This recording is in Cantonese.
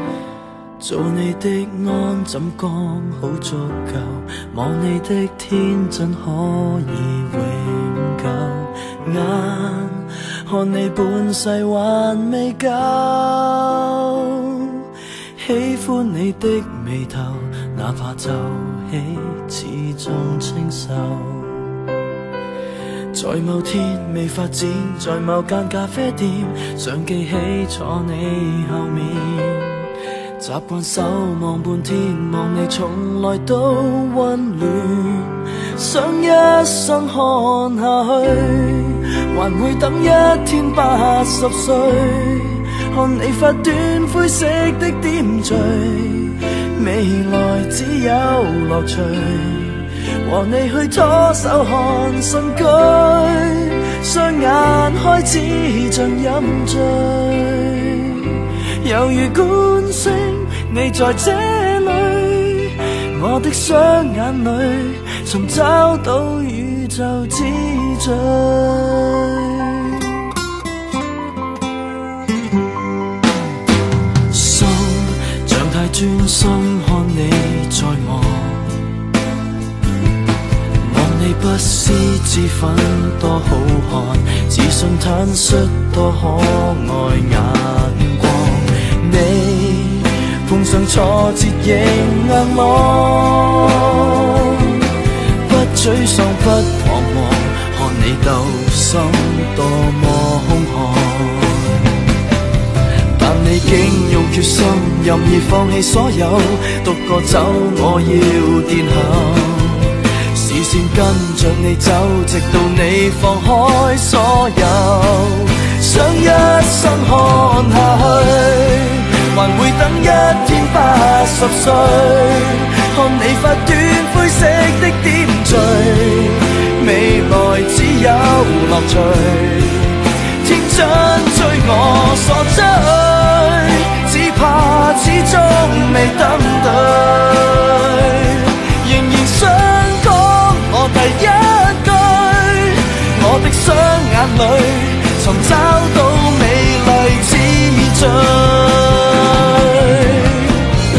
做你的安枕剛好足夠，望你的天真可以永久，眼看你半世還未夠，喜歡你的眉頭，哪怕皺起始終清秀。在某天未發展，在某間咖啡店，想記起坐你後面。習慣守望半天，望你從來都溫暖。想一生看下去，還會等一天八十歲，看你發短灰色的點綴，未來只有樂趣。和你去拖手看新居，雙眼開始像飲醉，猶如觀星，你在這裏，我的雙眼裏尋找到宇宙之最。心像太專心看你在望。望你不思自憤，多好看，自信坦率，多可愛眼光。你碰上挫折仍硬朗，不沮喪不彷徨，看你鬥心多麼兇悍。但你竟用決心任意放棄所有，獨個走我要殿後。視線跟着你走，直到你放開所有。想一生看下去，還會等一天八十十歲，看你發短灰色的點綴，未來只有樂趣。天真追我傻追，只怕始終未等對，仍然想講我第一句，我的雙眼裏尋找到美麗之最。